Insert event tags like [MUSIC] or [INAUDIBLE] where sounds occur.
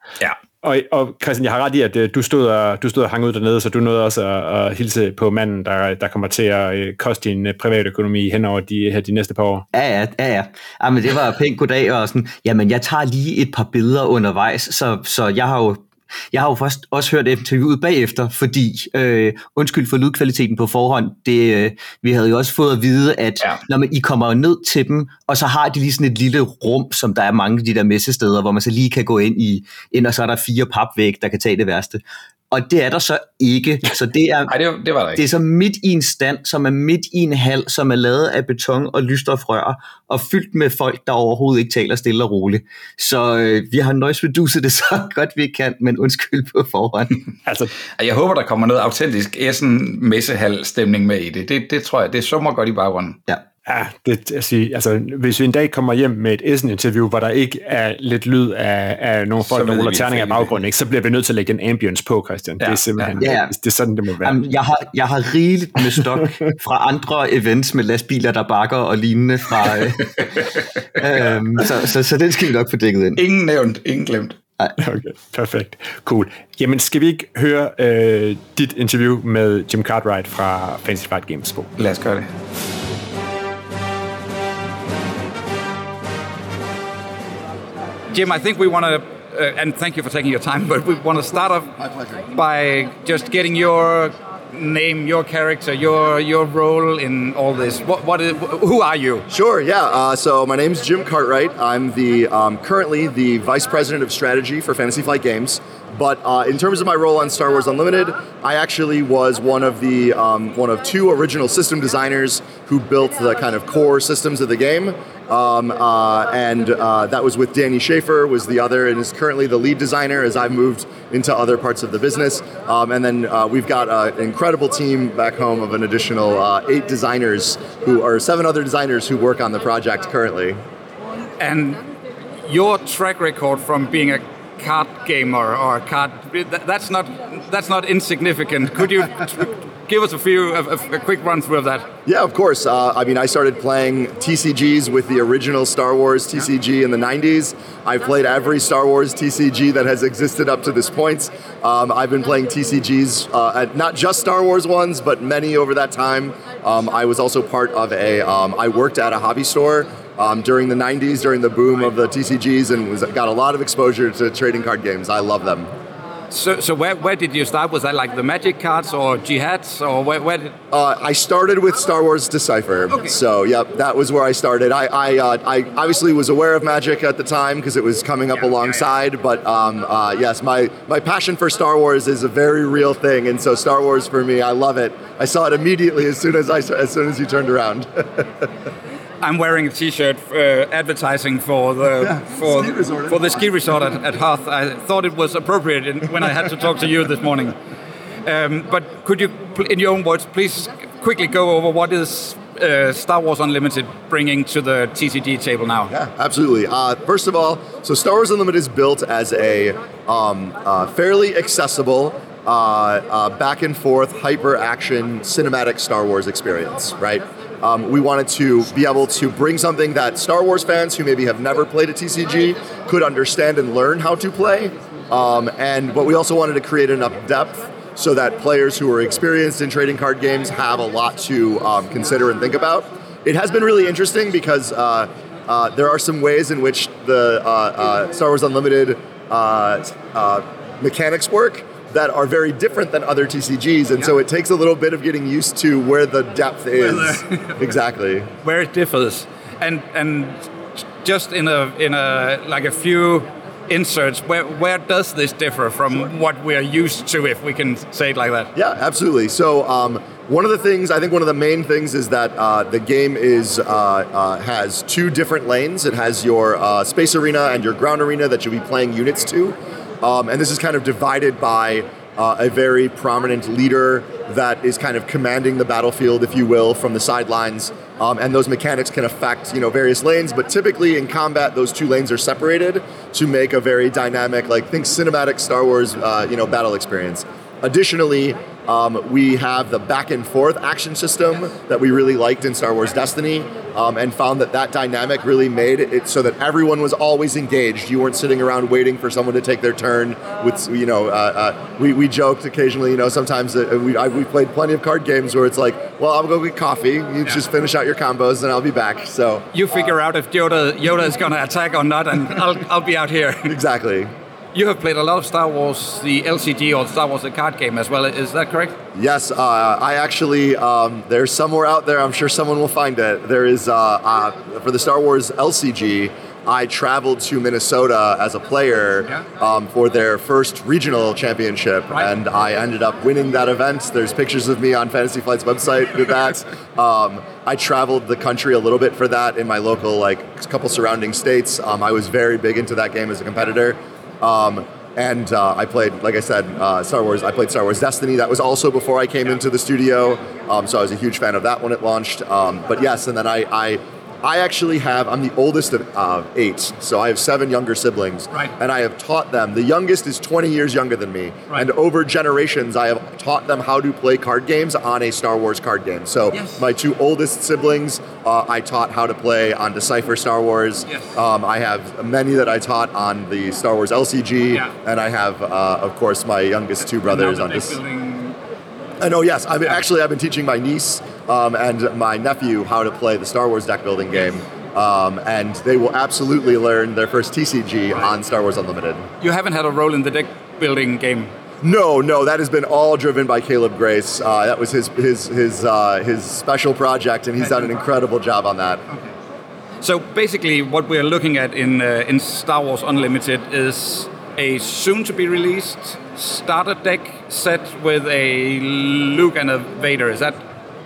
Ja. Og, og Christian, jeg har ret i, at øh, du stod og, du stod og hang ud dernede, så du nåede også at, at hilse på manden, der, der kommer til at øh, koste din øh, privatøkonomi hen over de, her, de næste par år. Ja, ja, ja. ja. Jamen, det var pænt goddag, og sådan, jamen, jeg tager lige et par billeder undervejs, så, så jeg har jo jeg har jo først også hørt interviewet bagefter, fordi, øh, undskyld for lydkvaliteten på forhånd, det, øh, vi havde jo også fået at vide, at ja. når man, I kommer ned til dem, og så har de lige sådan et lille rum, som der er mange af de der messesteder, hvor man så lige kan gå ind i, ind og så er der fire papvæg, der kan tage det værste og det er der så ikke. Så det er, [LAUGHS] Nej, det, det var der ikke. Det er så midt i en stand, som er midt i en hal, som er lavet af beton og lysstofrør, og fyldt med folk, der overhovedet ikke taler stille og roligt. Så øh, vi har noise reduced det [LAUGHS] så godt vi kan, men undskyld på forhånd. [LAUGHS] altså, jeg håber, der kommer noget autentisk Essen messehal stemning med i det. det. Det tror jeg, det summer godt i baggrunden. Ja. Ja, det, altså, altså, hvis vi en dag kommer hjem med et Essen-interview, hvor der ikke er lidt lyd af, af nogle folk, der ruller terninger i baggrunden, ikke, så bliver vi nødt til at lægge en ambience på, Christian. Ja, det er simpelthen ja. det, det er sådan, det må være. Jamen, jeg, har, jeg har rigeligt med stok [LAUGHS] fra andre events med lastbiler, der bakker og lignende fra... Øh, [LAUGHS] øhm, så, så, så den skal vi nok få dækket ind. Ingen nævnt, ingen glemt. Okay, perfekt. Cool. Jamen, skal vi ikke høre øh, dit interview med Jim Cartwright fra Fantasy Flight Games på? Lad os gøre det. Jim, I think we want to, uh, and thank you for taking your time, [LAUGHS] but we want to start off by just getting your name, your character, your your role in all this. What what is, who are you? Sure, yeah. Uh, so my name's Jim Cartwright. I'm the um, currently the vice president of strategy for Fantasy Flight Games. But uh, in terms of my role on Star Wars Unlimited, I actually was one of the um, one of two original system designers who built the kind of core systems of the game. Um, uh, and uh, that was with Danny Schaefer was the other, and is currently the lead designer as I've moved into other parts of the business. Um, and then uh, we've got an incredible team back home of an additional uh, eight designers who are seven other designers who work on the project currently. And your track record from being a card gamer or a card that's not that's not insignificant. Could you give us a few a, a- quick run through of that? Yeah, of course. Uh, I mean, I started playing TCGs with the original Star Wars TCG in the 90s. I've played every Star Wars TCG that has existed up to this point. Um, I've been playing TCGs, uh, at not just Star Wars ones, but many over that time. Um, I was also part of a, um, I worked at a hobby store um, during the 90s, during the boom of the TCGs, and was, got a lot of exposure to trading card games. I love them. So so where, where did you start? Was that like the magic cards or Jyhads or where, where did Uh, I started with Star Wars Decipher, Okay. so yep, that was where I started. I I, uh, I obviously was aware of Magic at the time because it was coming up Yeah, yeah, alongside. But um, uh, yes, my my passion for Star Wars is a very real thing, and so Star Wars for me, I love it. I saw it immediately as soon as I as soon as you turned around. [LAUGHS] I'm wearing a T-shirt uh, advertising for the for, ski resort at for the ski resort at, at Hoth. I thought it was appropriate in, when I had to talk to you this morning. Um, but could you, in your own words, please quickly go over what is uh, Star Wars Unlimited bringing to the TCG table now? Yeah, absolutely. Uh, first of all, so Star Wars Unlimited is built as a um, uh, fairly accessible, uh, uh, back and forth, hyper action, cinematic Star Wars experience, right? Um, we wanted to be able to bring something that Star Wars fans who maybe have never played a TCG could understand and learn how to play. Um, and but we also wanted to create enough depth so that players who are experienced in trading card games have a lot to um, consider and think about. It has been really interesting because uh, uh, there are some ways in which the uh, uh, Star Wars Unlimited uh, uh, mechanics work that are very different than other TCGs, and so it takes a little bit of getting used to where the depth is. [LAUGHS] exactly. Where it differs, and and just in a in a like a few inserts, where where does this differ from what we're used to, if we can say it like that? Yeah, absolutely. So um, one of the things, I think one of the main things is that uh, the game is uh, uh, has two different lanes. It has your uh, space arena and your ground arena that you'll be playing units to, um, and this is kind of divided by uh, a very prominent leader that is kind of commanding the battlefield, if you will, from the sidelines. Um, and those mechanics can affect you know various lanes, but typically in combat, those two lanes are separated to make a very dynamic, like think cinematic Star Wars, uh, you know, battle experience. Additionally, um, we have the back and forth action system that we really liked in Star Wars Destiny, um, and found that that dynamic really made it so that everyone was always engaged. You weren't sitting around waiting for someone to take their turn. With you know, uh, uh, we, we joked occasionally. You know, sometimes uh, we I, we played plenty of card games where it's like, well, I'll go get coffee. You just finish out your combos, and I'll be back. So You figure out if Yoda Yoda is going to attack or not, and I'll I'll be out here. [LAUGHS] exactly. You have played a lot of Star Wars, the LCG or Star Wars the card game as well. Is that correct? Yes, uh, I actually, um, there's somewhere out there, I'm sure someone will find it. There is, uh, uh, for the Star Wars LCG, I traveled to Minnesota as a player um, for their first regional championship, Right. and I ended up winning that event. There's pictures of me on Fantasy Flight's website with that. [LAUGHS] Um, I traveled the country a little bit for that in my local, like, couple surrounding states. Um, I was very big into that game as a competitor. Um, and uh, I played, like I said, uh, Star Wars. I played Star Wars Destiny. That was also before I came into the studio, um, so I was a huge fan of that when it launched. Um, but yes, and then I, I I actually have. I'm the oldest of uh, eight, so I have seven younger siblings, Right. and I have taught them. The youngest is 20 years younger than me, Right. and over generations, I have taught them how to play card games on a Star Wars card game. So Yes. my two oldest siblings, uh, I taught how to play on Decipher Star Wars. Yes. Um, I have many that I taught on the Star Wars LCG, Yeah. and I have, uh, of course, my youngest two brothers on this. building. I know, yes. I've been, actually I've been teaching my niece um, and my nephew how to play the Star Wars deck building game, um, and they will absolutely learn their first TCG on Star Wars Unlimited. You haven't had a role in the deck building game. No, no, that has been all driven by Caleb Grace. Uh, that was his his his uh, his special project, and he's done an incredible job on that. Okay. So basically, what we're looking at in uh, in Star Wars Unlimited is a soon-to-be released starter deck set with a Luke and a Vader. Is that